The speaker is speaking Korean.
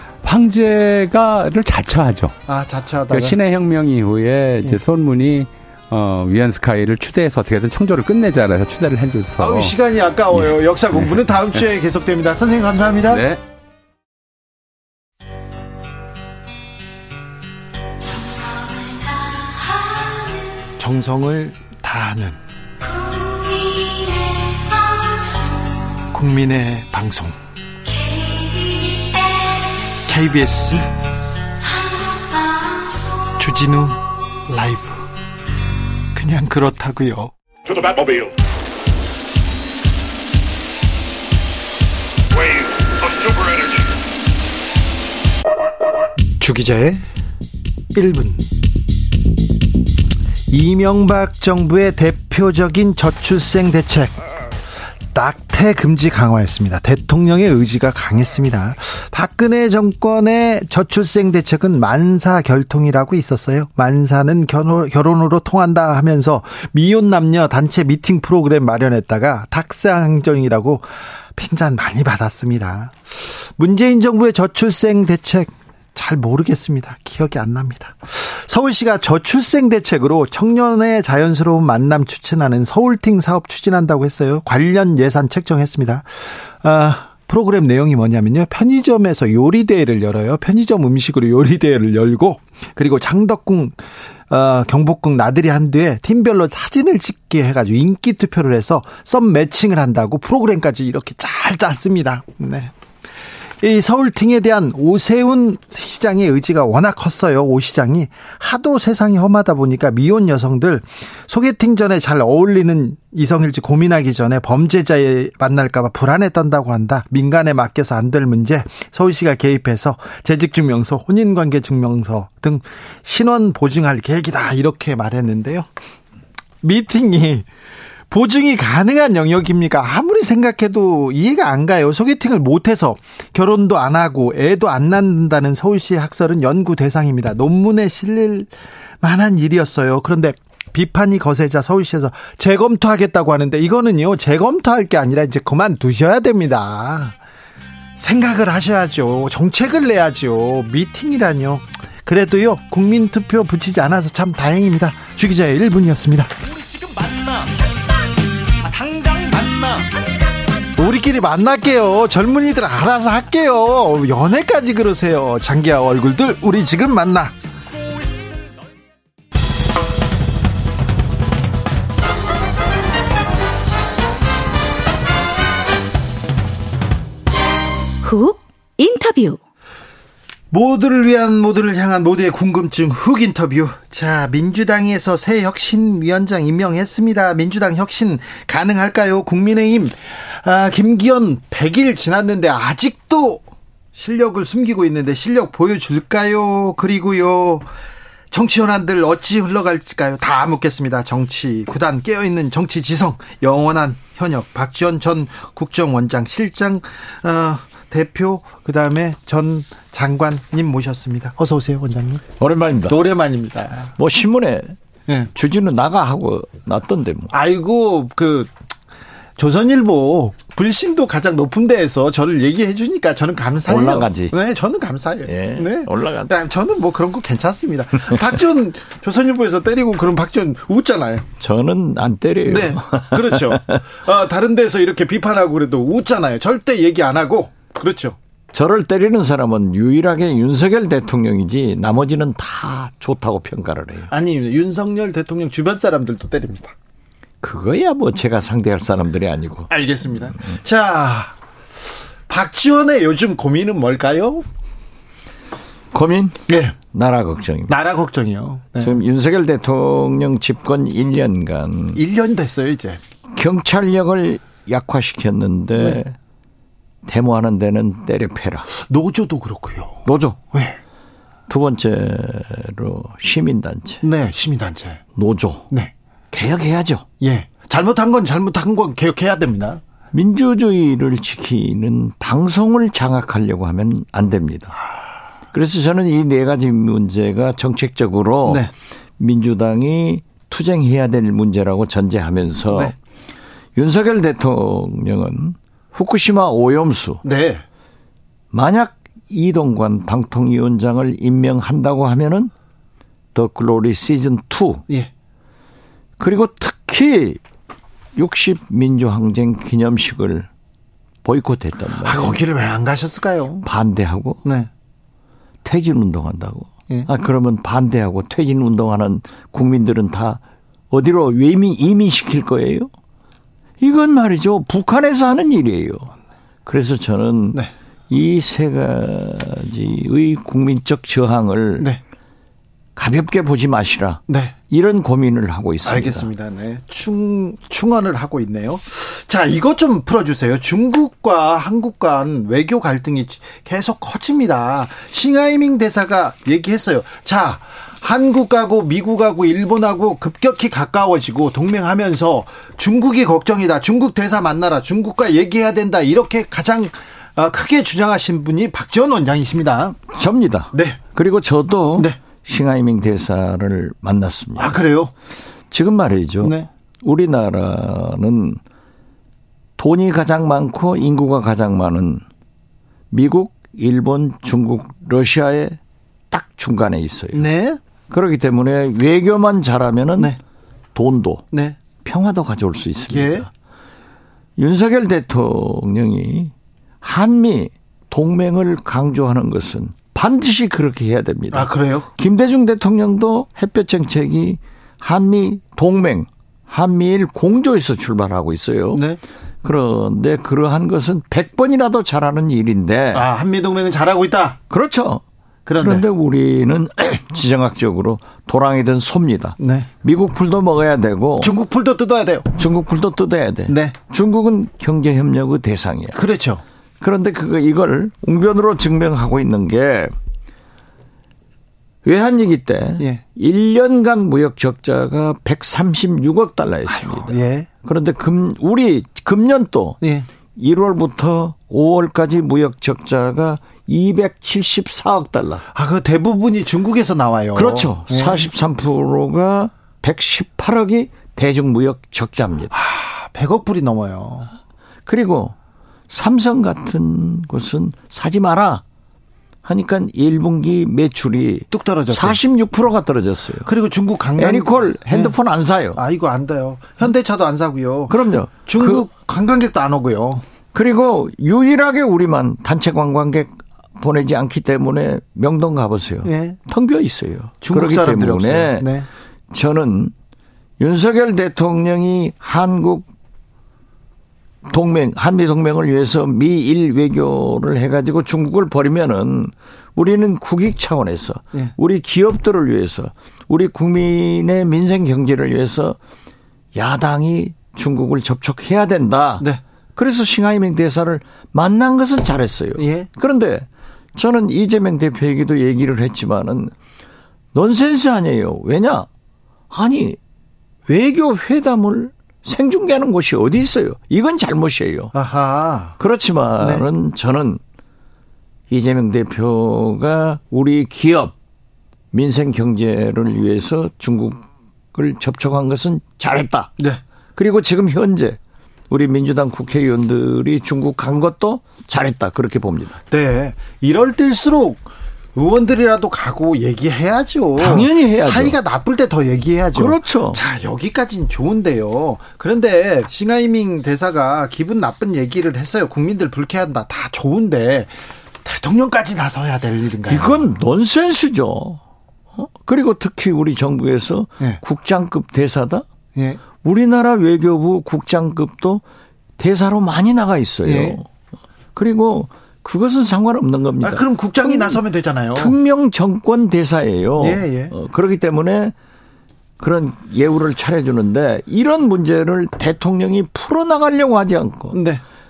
황제가를 자처하죠. 아, 자처하다. 그러니까 신의 혁명 이후에 이제 예. 손문이 어, 위안스카이를 추대해서 어떻게든 청조를 끝내자 해서 추대를 해줘서. 아우, 시간이 아까워요. 네. 역사 공부는 다음 주에 계속됩니다. 선생님 감사합니다. 네. 정성을 다하는 국민의 방송 KBS 주진우 라이브 그냥 그렇다고요. 주기자의 1분. 이명박 정부의 대표적인 저출생 대책 낙태 금지 강화했습니다. 대통령의 의지가 강했습니다. 박근혜 정권의 저출생 대책은 만사 결통이라고 있었어요. 만사는 결혼으로 통한다 하면서 미혼 남녀 단체 미팅 프로그램 마련했다가 탁상정이라고 핀잔 많이 받았습니다. 문재인 정부의 저출생 대책 잘 모르겠습니다. 기억이 안 납니다. 서울시가 저출생 대책으로 청년의 자연스러운 만남 추진하는 서울팅 사업 추진한다고 했어요. 관련 예산 책정했습니다. 아, 프로그램 내용이 뭐냐면요. 편의점에서 요리대회를 열어요. 편의점 음식으로 요리대회를 열고, 그리고 장덕궁, 어, 경복궁 나들이 한 뒤에 팀별로 사진을 찍게 해가지고 인기 투표를 해서 썸 매칭을 한다고 프로그램까지 이렇게 잘 짰습니다. 네. 이 서울팅에 대한 오세훈 시장의 의지가 워낙 컸어요. 오 시장이 하도 세상이 험하다 보니까 미혼 여성들 소개팅 전에 잘 어울리는 이성일지 고민하기 전에 범죄자에 만날까봐 불안에 떤다고 한다. 민간에 맡겨서 안 될 문제 서울시가 개입해서 재직증명서, 혼인관계 증명서 등 신원 보증할 계획이다 이렇게 말했는데요. 미팅이 보증이 가능한 영역입니까? 아무리 생각해도 이해가 안 가요. 소개팅을 못해서 결혼도 안 하고 애도 안 낳는다는 서울시 학설은 연구 대상입니다. 논문에 실릴 만한 일이었어요. 그런데 비판이 거세자 서울시에서 재검토하겠다고 하는데 이거는요, 재검토할 게 아니라 이제 그만두셔야 됩니다. 생각을 하셔야죠. 정책을 내야죠. 미팅이라뇨. 그래도요, 국민투표 붙이지 않아서 참 다행입니다. 주기자의 1분이었습니다. 우리끼리 만날게요. 젊은이들 알아서 할게요. 연애까지 그러세요. 장기하 얼굴들 우리 지금 만나. 훅 인터뷰 모두를 위한 모두를 향한 모두의 궁금증 흑 인터뷰. 자, 민주당에서 새 혁신위원장 임명했습니다. 민주당 혁신 가능할까요? 국민의힘, 아, 김기현 100일 지났는데 아직도 실력을 숨기고 있는데 실력 보여줄까요? 그리고요. 정치 현안들 어찌 흘러갈까요? 다 묻겠습니다. 정치 구단 깨어있는 정치 지성 영원한 현역 박지원 전 국정원장 실장 어, 대표 그다음에 전 장관님 모셨습니다. 어서 오세요, 원장님. 오랜만입니다. 오랜만입니다. 뭐 신문에 네. 주진우 나가 하고 놨던데 뭐. 아이고 그 조선일보 불신도 가장 높은 데에서 저를 얘기해 주니까 저는 감사해요. 올라가지. 네, 저는 감사해요. 예, 네. 올라가. 네, 저는 뭐 그런 거 괜찮습니다. 박지원 조선일보에서 때리고 그런 박지원 웃잖아요. 저는 안 때려요. 네, 그렇죠. 어, 다른 데서 이렇게 비판하고 그래도 웃잖아요. 절대 얘기 안 하고 그렇죠. 저를 때리는 사람은 유일하게 윤석열 대통령이지 나머지는 다 좋다고 평가를 해요. 아니 윤석열 대통령 주변 사람들도 때립니다. 그거야 뭐 제가 상대할 사람들이 아니고. 알겠습니다. 자, 박지원의 요즘 고민은 뭘까요? 고민? 네. 나라 걱정입니다. 나라 걱정이요. 네. 지금 윤석열 대통령 집권 1년간 1년 됐어요, 이제. 경찰력을 약화시켰는데 네. 데모하는 데는 때려 패라. 노조도 그렇고요. 노조. 네. 두 번째로 시민단체. 네, 시민단체. 노조. 네. 개혁해야죠. 예. 잘못한 건 잘못한 건 개혁해야 됩니다. 민주주의를 지키는 방송을 장악하려고 하면 안 됩니다. 그래서 저는 이 네 가지 문제가 정책적으로 네. 민주당이 투쟁해야 될 문제라고 전제하면서 네. 윤석열 대통령은 후쿠시마 오염수 네. 만약 이동관 방통위원장을 임명한다고 하면은 더 글로리 시즌 2 예. 그리고 특히 60 민주항쟁 기념식을 보이콧했단 말이에요. 아, 거기를 왜 안 가셨을까요? 반대하고 네. 퇴진 운동한다고. 예. 아 그러면 반대하고 퇴진 운동하는 국민들은 다 어디로 이민 이민시킬 거예요? 이건 말이죠. 북한에서 하는 일이에요. 그래서 저는 네. 이세 가지의 국민적 저항을 네. 가볍게 보지 마시라. 네. 이런 고민을 하고 있습니다. 알겠습니다. 네. 충, 충원을 하고 있네요. 자, 이것 좀 풀어주세요. 중국과 한국 간 외교 갈등이 계속 커집니다. 싱하이밍 대사가 얘기했어요. 자, 한국하고 미국하고 일본하고 급격히 가까워지고 동맹하면서 중국이 걱정이다. 중국 대사 만나라. 중국과 얘기해야 된다. 이렇게 가장 어, 크게 주장하신 분이 박지원 원장이십니다. 접니다. 네. 그리고 저도 네. 싱하이밍 대사를 만났습니다. 아, 그래요? 지금 말이죠. 네. 우리나라는 돈이 가장 많고 인구가 가장 많은 미국, 일본, 중국, 러시아의 딱 중간에 있어요. 네. 그렇기 때문에 외교만 잘하면은 네. 돈도 네. 평화도 가져올 수 있습니다. 예. 윤석열 대통령이 한미 동맹을 강조하는 것은 반드시 그렇게 해야 됩니다. 아, 그래요? 김대중 대통령도 햇볕 정책이 한미 동맹, 한미일 공조에서 출발하고 있어요. 네. 그런데 그러한 것은 100번이라도 잘하는 일인데. 아, 한미 동맹은 잘하고 있다? 그렇죠. 그런데, 그런데 우리는 지정학적으로 도랑이든 소입니다. 네. 미국 풀도 먹어야 되고 중국 풀도 뜯어야 돼요. 중국 풀도 뜯어야 돼. 네. 중국은 경제 협력의 대상이야. 그렇죠. 그런데 그거 이걸 웅변으로 증명하고 있는 게 외환위기 때 예. 1년간 무역 적자가 136억 달러였습니다. 아이고, 예. 그런데 금 우리 금년 또 예. 1월부터 5월까지 무역 적자가 274억 달러. 아, 그 대부분이 중국에서 나와요. 그렇죠. 예. 43%가 118억이 대중무역 적자입니다. 아, 100억 불이 넘어요. 그리고 삼성 같은 곳은 사지 마라. 하니까 1분기 매출이 뚝 떨어졌어요. 46%가 떨어졌어요. 그리고 중국 관광 애니콜 핸드폰 네. 안 사요. 아 이거 안 돼요. 현대차도 안 사고요. 그럼요. 중국 그, 관광객도 안 오고요. 그리고 유일하게 우리만 단체 관광객 보내지 않기 때문에 명동 가보세요. 네. 텅비어 있어요. 그렇기 때문에 네. 저는 윤석열 대통령이 한국 동맹, 한미 동맹을 위해서 미일 외교를 해가지고 중국을 버리면은 우리는 국익 차원에서 네. 우리 기업들을 위해서 우리 국민의 민생 경제를 위해서 야당이 중국을 접촉해야 된다. 네. 그래서 싱하이밍 대사를 만난 것은 잘했어요. 예. 그런데 저는 이재명 대표에게도 얘기를 했지만은 넌센스 아니에요. 왜냐? 아니 외교 회담을 생중계하는 곳이 어디 있어요? 이건 잘못이에요. 아하. 그렇지만은 네. 저는 이재명 대표가 우리 기업 민생 경제를 위해서 중국을 접촉한 것은 잘했다. 네. 그리고 지금 현재 우리 민주당 국회의원들이 중국 간 것도 잘했다. 그렇게 봅니다. 네. 이럴 때일수록 의원들이라도 가고 얘기해야죠. 당연히 해야죠. 사이가 나쁠 때 더 얘기해야죠. 그렇죠. 자, 여기까지는 좋은데요. 그런데 싱하이밍 대사가 기분 나쁜 얘기를 했어요. 국민들 불쾌한다. 다 좋은데 대통령까지 나서야 될 일인가요? 이건 넌센스죠. 어? 그리고 특히 우리 정부에서 네. 국장급 대사다? 네. 우리나라 외교부 국장급도 대사로 많이 나가 있어요. 네. 그리고 그것은 상관없는 겁니다. 아, 그럼 국장이 특, 나서면 되잖아요. 특명 정권 대사예요. 예, 예. 어, 그렇기 때문에 그런 예우를 차려주는데 이런 문제를 대통령이 풀어나가려고 하지 않고 네.